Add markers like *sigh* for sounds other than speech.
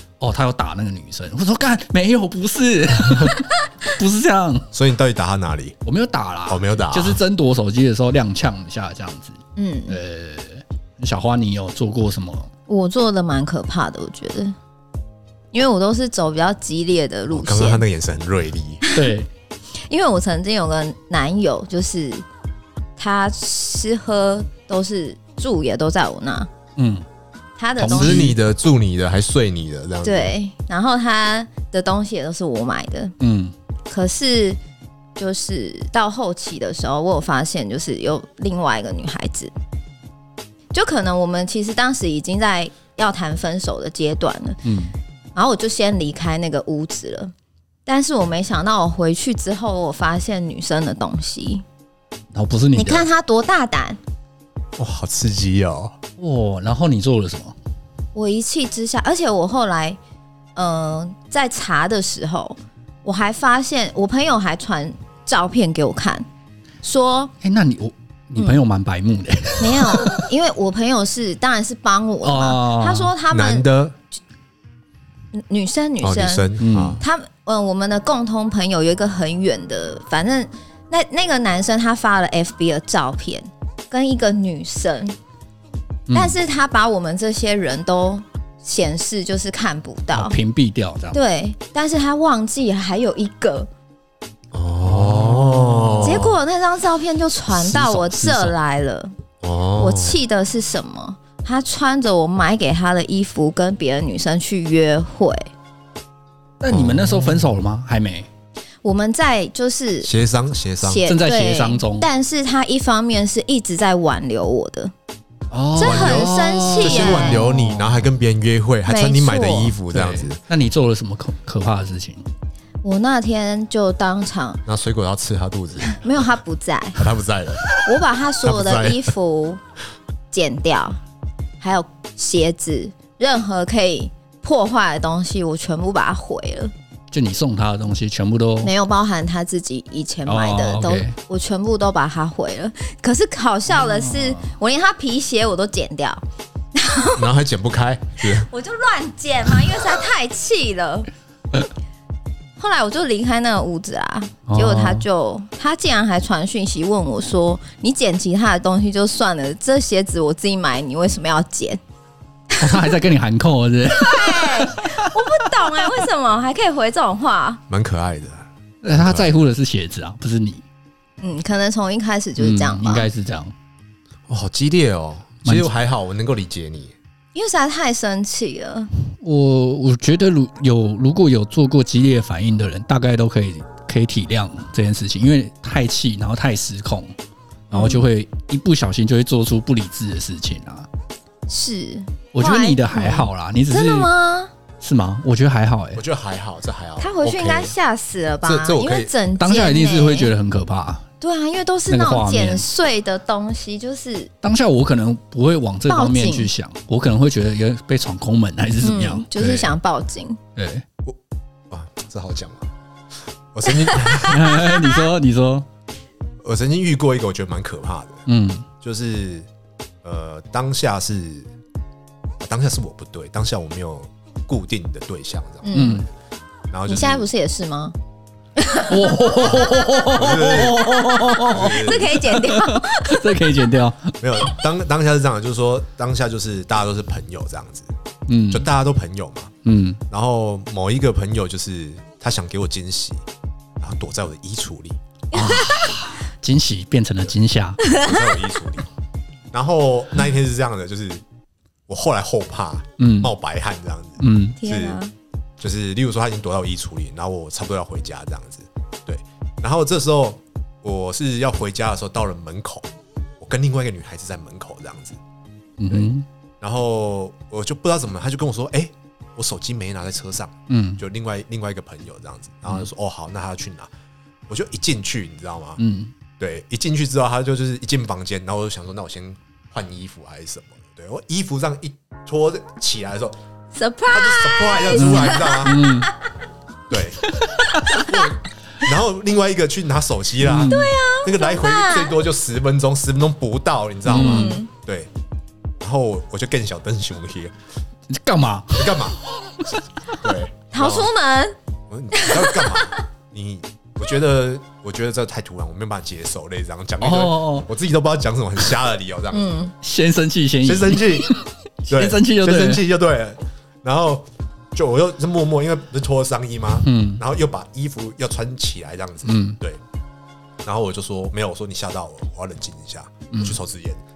哦，他有打那个女生。我说干，没有，不是， *laughs* 不是这样，所以你到底打他哪里？我没有打啦，哦没有打就是争夺手机的时候踉跄一下这样子。 *laughs* 嗯，小花，你有做过什么？ *laughs* 我做的蛮可怕的，我觉得，因为我都是走比较激烈的路哦刚刚他线那，个眼神很锐利，对，因为我曾经有个男友，就是他吃喝都是住也都在我那，嗯，他的同东时吃西你的、住你的，还睡你的这样子。，对，然后他的东西也都是我买的，嗯，可是就是到后期的时候，我有发现，就是有另外一个女孩子，就可能我们其实当时已经在要谈分手的阶段了，嗯嗯，然后我就先离开那个屋子了。但是我没想到，我回去之后，我发现女生的东西。然后不是你的，你看她多大胆！哇，好刺激哦！哦，然后你做了什么？我一气之下，而且我后来，嗯、在查的时候，我还发现我朋友还传照片给我看，说哎、那你我你朋友蛮白目的、没有，因为我朋友是当然是帮我的嘛。哦他说他男们的女生女哦，生，女生嗯啊，他们嗯，我们的共同朋友有一个很远的，反正那那个男生他发了 FB 的照片，跟一个女生，嗯但是他把我们这些人都显示就是看不哦到，屏蔽掉这样。对，但是他忘记还有一个，嗯哦，结果那张照片就传到我失手失这手来了。哦，我气的是什么？他穿着我买给他的衣服跟别的女生去约会。那你们那时候分手了吗？还没。我们在就是协商协商，协正在对协商中但是他一方面是一直在挽留我的，哦，这很生气耶先挽留你，然后还跟别人约会，还穿你买的衣服这样子对。。那你做了什么可可怕的事情？我那天就当场拿水果要吃他肚子， *laughs* 没有他不在，啊他不在了。我把他所有他不的在衣服剪掉，还有鞋子，任何可以破坏的东西，我全部把它毁了。就你送他的东西全部都没有包含他自己以前买的，哦都 OK 我全部都把它毁了。可是好笑的是，哦我连他皮鞋我都剪掉，然后还剪不开，是我就乱剪嘛，因为实在太气了。后来我就离开那个屋子啊，哦结果他就他竟然还传讯息问我说：“你剪其他的东西就算了，这鞋子我自己买，你为什么要剪 *laughs* 哦他还在跟你喊扣，是不 *laughs* 是？？”不懂哎、为什么还可以回这种话？蛮可爱的。啊那他在乎的是鞋子啊，不是你，嗯，可能从一开始就是这样嗯吧应，该是这样。哇，好激烈哦！蛮其实还好，我能够理解你。因为实在太生气了。我我觉得如有如果有做过激烈反应的人，大概都可以可以体谅这件事情，因为太气，然后太失控，然后就会一不小心就会做出不理智的事情啊。是我觉得你的还好啦，你只哎真是的吗？是吗？我觉得还好哎、我觉得还好，这还好。他回去应该 OK 吓死了吧？这这我因可以为整当下一定是会觉得得很可怕。对啊，因为都是那个那种画面剪碎的东西，就是当下我可能不会往这方面报警去想，我可能会觉得有被闯空门还是怎么样，啊嗯，就是对想报警。对。 *laughs* 哇，这好讲吗？哦我曾经 *laughs* 你说，你说，我曾经遇过一个我觉得蛮可怕的，嗯，就是呃，当下是当下是我不对，当下我没有固定的对象，这样。嗯，嗯然后就你现在不是也是吗？哦哦这可以剪 *laughs* 掉。这可以剪掉，没有当当下是这样的，就是说当下就是大家都是朋友这样子，嗯就大家都朋友嘛。嗯，然后某一个朋友就是他想给我惊喜，然后躲在我的衣橱 *laughs* 里，惊喜变成了惊吓，躲在我衣橱里。然后那一天是这样的，就是我后来后怕嗯冒白汗这样子，嗯天啊！就是例如说他已经躲到我衣橱里，然后我差不多要回家这样子，对。然后这时候我是要回家的时候，到了门口，我跟另外一个女孩子在门口这样子，嗯哼然后我就不知道怎么，他就跟我说：“哎、我手机没拿在车上。”嗯就另外另外一个朋友这样子，然后他就说：“哦，好，那他要去拿。”我就一进去，你知道吗？嗯，对，一进去之后，他就就是一进房间，然后我就想说，那我先换衣服还是什么的？对我衣服这样一脱起来的时候，他哎 surprise，就 surprise 要出来，你知道吗？嗯， *laughs* 对。然后另外一个去拿手机啦，嗯对啊，那个来回最多就十分钟，十分钟不到，你知道吗？嗯对。然后我就更小灯熊黑，你嗯干嘛？你干嘛？对，逃出门，我说你你要干嘛？你我觉得，我觉得这太突然，我没有办法接受。类似这样讲一哦个，哦，哦我自己都不知道讲什么很瞎的理由，这样子。先生气先赢先，*laughs* 生气，对先生气就对先了生气就对了。然后就我又默默，因为不是脱上衣吗？嗯然后又把衣服要穿起来这样子，嗯对。然后我就说没有，我说你吓到我，我要冷静一下，嗯我去抽支烟。